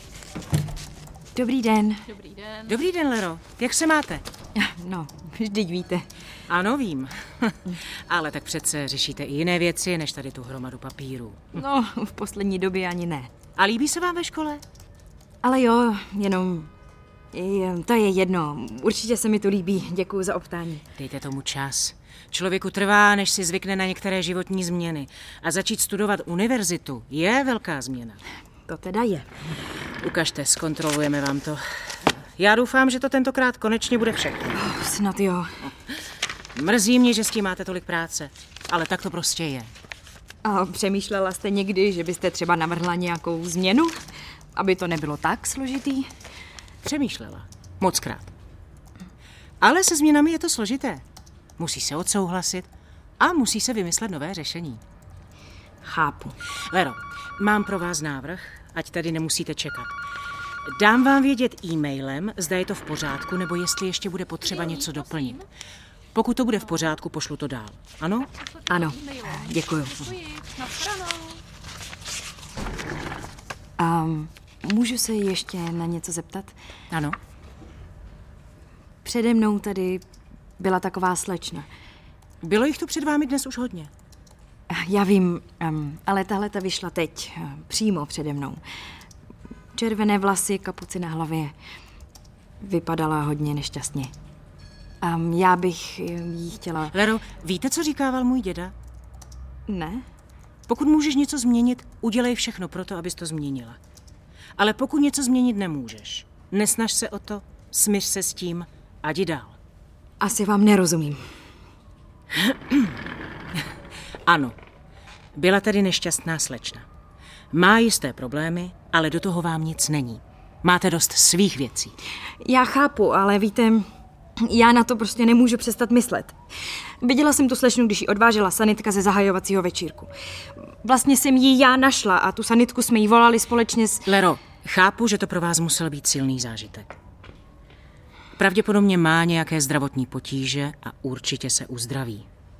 Dobrý den. Dobrý den, Lero. Jak se máte? No, vždyť víte. Ano, vím. Ale tak přece řešíte i jiné věci, než tady tu hromadu papíru. No, v poslední době ani ne. A líbí se vám ve škole? Ale jo, jenom... je- To je jedno. Určitě se mi to líbí. Děkuji za optání. Dejte tomu čas. Člověku trvá, než si zvykne na některé životní změny. A začít studovat univerzitu je velká změna. To teda je. Ukažte, zkontrolujeme vám to. Já doufám, že to tentokrát konečně bude všechno. Snad jo. Mrzí mě, že s tím máte tolik práce, ale tak to prostě je. A přemýšlela jste někdy, že byste třeba navrhla nějakou změnu? Aby to nebylo tak složitý? Přemýšlela. Mockrát. Ale se změnami je to složité. Musí se odsouhlasit a musí se vymyslet nové řešení. Chápu. Lero, mám pro vás návrh, ať tady nemusíte čekat. Dám vám vědět e-mailem, zda je to v pořádku, nebo jestli ještě bude potřeba něco doplnit. Pokud to bude v pořádku, pošlu to dál. Ano? Ano, děkuju. A můžu se ještě na něco zeptat? Ano. Přede mnou tady byla taková slečna. Bylo jich tu před vámi dnes už hodně. Já vím, em, ale tahle ta vyšla teď, em, přímo přede mnou. Červené vlasy, kapuci na hlavě. Vypadala hodně nešťastně. A já bych em, jí chtěla... Lero, víte, co říkával můj děda? Ne? Pokud můžeš něco změnit, udělej všechno pro to, abys to změnila. Ale pokud něco změnit nemůžeš, nesnaž se o to, smíř se s tím a jdi dál. Asi vám nerozumím. Ano, byla tady nešťastná slečna. Má jisté problémy, ale do toho vám nic není. Máte dost svých věcí. Já chápu, ale víte, já na to prostě nemůžu přestat myslet. Viděla jsem tu slečnu, když ji odvážela sanitka ze zahajovacího večírku. Vlastně jsem ji já našla a tu sanitku jsme jí volali společně s... Lero, chápu, že to pro vás musel být silný zážitek. Pravděpodobně má nějaké zdravotní potíže a určitě se uzdraví.